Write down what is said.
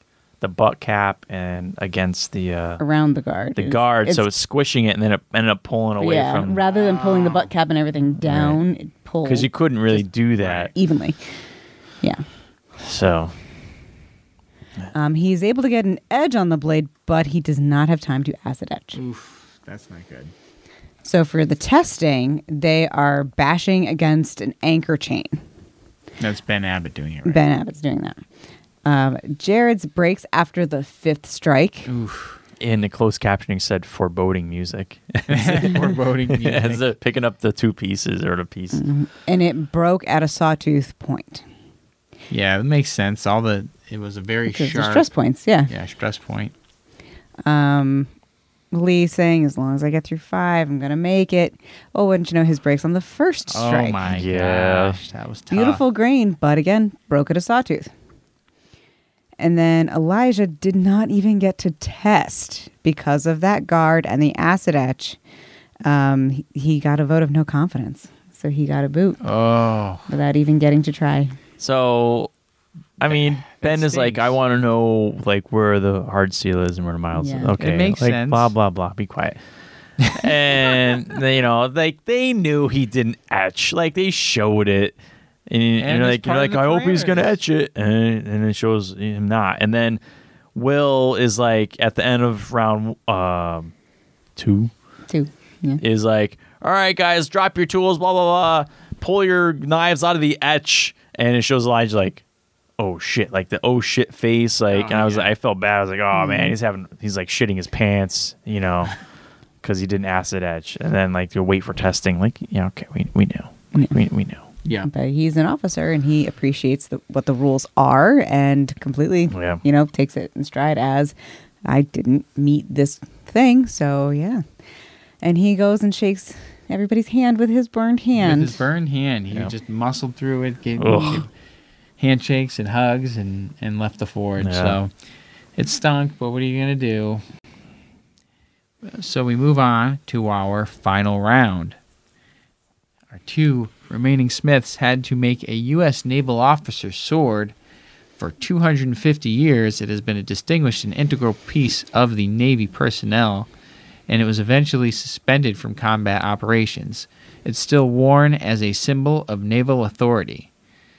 the butt cap and against the uh, around the guard. the It's- guard. so it's squishing it and then it ended up pulling away yeah, from Ah. rather than pulling the butt cap and everything down, it pulls because you couldn't really do that. evenly. Yeah. So Um, he is able to get an edge on the blade, but he does not have time to acid etch. Mm. Oof, that's not good. So for the testing, they are bashing against an anchor chain. That's Ben Abbott doing it. Right? Ben Abbott's doing that. Um, Jared's breaks after the fifth strike. in the closed captioning said foreboding music We're voting. as they're picking up the two pieces or the piece. and it broke at a sawtooth point. Yeah, it makes sense. All the it was a very Because sharp there's stress points, yeah. Yeah, stress point. Um, Lee saying, as long as I get through five, I'm going to make it. Oh, wouldn't you know his breaks on the first strike? Oh my Yeah. gosh, that was tough. Beautiful grain, but again, broke at a sawtooth. And then Elijah did not even get to test because of that guard and the acid etch. Um, he, he got a vote of no confidence. So he got a boot Oh, without even getting to try. So, I mean, Ben is like, stinks. I want to know like where the hard seal is and where the miles. Yeah. Is. It Okay, makes like, sense. Blah blah blah. Be quiet. and they- you know, like they knew he didn't etch. Like they showed it, and, you- And you're it's like, you're part like, of the I hope he's gonna parameters. etch it, and, and it shows him not. And then Will is like at the end of round um, two Two. Yeah. is like, all right, guys, drop your tools, blah, blah, blah. Pull your knives out of the etch. And it shows Elijah like, oh shit, like the oh shit face. Like, Oh, and I was yeah. Mm-hmm. like, I felt bad. I was like, oh man, he's having, he's like shitting his pants, you know, because he didn't acid etch. And then like, you wait for testing. Like, yeah, okay, we, we know. We, we, we know. yeah. But he's an officer and he appreciates the, what the rules are and completely, Yeah. you know, takes it in stride as I didn't meet this thing. So, yeah. And he goes and shakes everybody's hand with his burned hand. With his burned hand, he Yeah. just muscled through it, getting Ugh. handshakes and hugs, and and left the forge. Yeah. So it stunk, but what are you gonna do? So we move on to our final round. Our two remaining Smiths had to make a U.S. naval officer's sword. For 250 years, it has been a distinguished and integral piece of the Navy personnel, and it was eventually suspended from combat operations. It's still worn as a symbol of naval authority.